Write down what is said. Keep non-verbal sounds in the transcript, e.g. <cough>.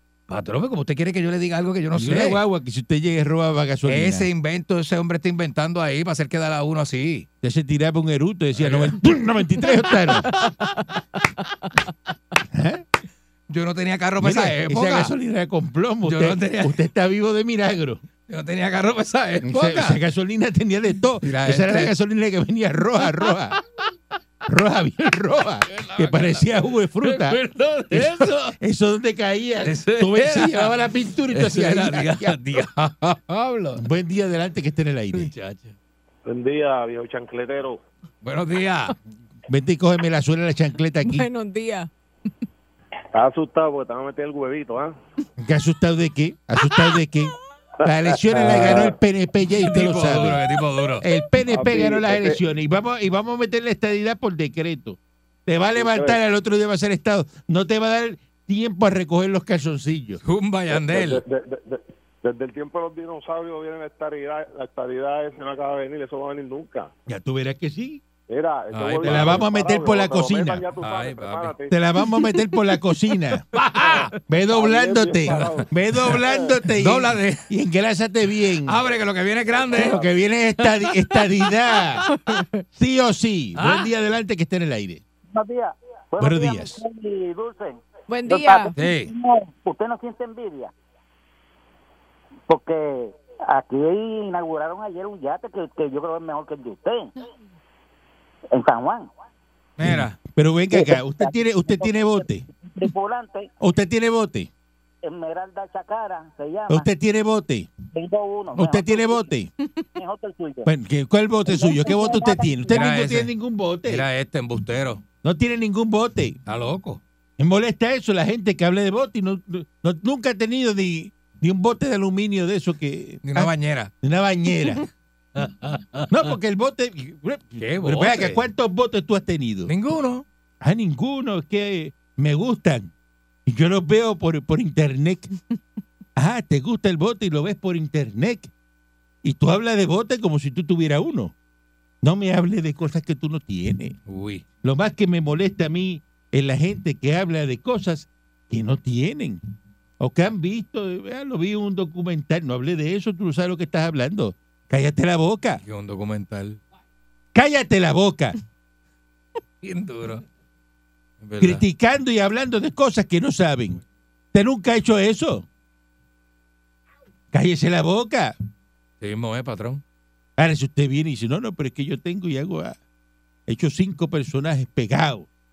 Patrón, como usted quiere que yo le diga algo que yo no Una sé. guagua que si usted llega y robaba gasolina. Ese invento, ese hombre está inventando ahí para hacer quedar a uno así. Ya se tiraba un eruto y decía, "Noven- <laughs> 93 octanos. Yo no tenía carro para Mira, esa esa época. gasolina era con plomo. Yo Usted, no tenía- usted está vivo de milagro. Yo no tenía carro para esa Esa, época. esa gasolina tenía de todo. Mira, esa era la este- gasolina que venía roja, roja. roja, bien <laughs> roja. Que parecía jugo de fruta. Perdón, eso. Eso donde caía. Eso Tú ves era. si llevaba la pintura y tú Eso hacías. era ya, ya. diablo. Buen día adelante que esté en el aire. Muchacho. Buen día, viejo chancletero. Buenos <laughs> días. Vete y cógeme la suela de la chancleta aquí. <laughs> Buenos días. Estás asustado porque te van a meter el huevito, ¿ah? ¿Qué asustado de qué? ¿Asustado de qué? Las elecciones las ganó el PNP ya y usted tipo lo sabe. Eh. duro, qué tipo duro. El PNP Papi, ganó las este- elecciones y vamos, y vamos a meter la estadidad por decreto. Te va a levantar, al otro día va a ser Estado. No te va a dar tiempo a recoger los calzoncillos. Jumba Yandel. Desde, desde- desde- desde el tiempo de los dinosaurios viene la estabilidad, la estabilidad esa no acaba de venir, eso no va a venir nunca. Ya tú verás que sí. Mira, Ay, huevito te la vamos a meter preparado, por la cuando te lo cocina. metan, ya tú sabes, Ay, papi. prepárate. Te la vamos a meter por la cocina. Ve doblándote. Ve doblándote. Este Y, Dóblate. y engrásate bien. Abre que lo que viene es grande. Lo que viene es estadi- estadidad. Sí o sí. Ah. Buen día adelante que esté en el aire. Buenos días. Buenos días. Michelle y Dulce. Buen Don día. Paco, Sí. no, usted no siente envidia. Porque aquí inauguraron ayer un yate que, que yo creo es mejor que el de usted. En San Juan. Mira. Pero venga acá. Usted tiene, usted tiene bote. Tripulante, Usted tiene bote. Esmeralda Chacara, se llama. Usted tiene bote. Tengo uno. Usted mejor que tiene el bote. suyo, Mejor que el suyo. Bueno, ¿qué- ¿Cuál bote suyo? ¿Qué bote usted tiene? Usted Mira no ese. tiene ningún bote. Mira este embustero. No tiene ningún bote. Está loco. Me molesta eso, la gente que hable de bote y no, no- nunca ha tenido ni, ni un bote de aluminio de eso que... Ni una ah, bañera. de una <laughs> bañera. no, porque el bote... Pero bote? vea que ¿Cuántos botes tú has tenido? Ninguno. Ah, ninguno, es que me gustan. Y yo los veo por, por internet. Ah, te gusta el bote y lo ves por internet. Y tú hablas de bote como si tú tuvieras uno. No me hables de cosas que tú no tienes. Uy. Lo más que me molesta a mí es la gente que habla de cosas que no tienen o que han visto. Eh, ah, Lo vi en un documental, no hablé de eso, tú no sabes lo que estás hablando. Cállate la boca, Qué un documental. cállate la boca, Bien duro. Es verdad. criticando y hablando de cosas que no saben. ¿Usted nunca ha hecho eso? Cállese la boca. Sí mismo es, patrón. Ahora, si usted viene y dice, no, no, pero es que yo tengo y hago, ah, he hecho cinco personajes pegados.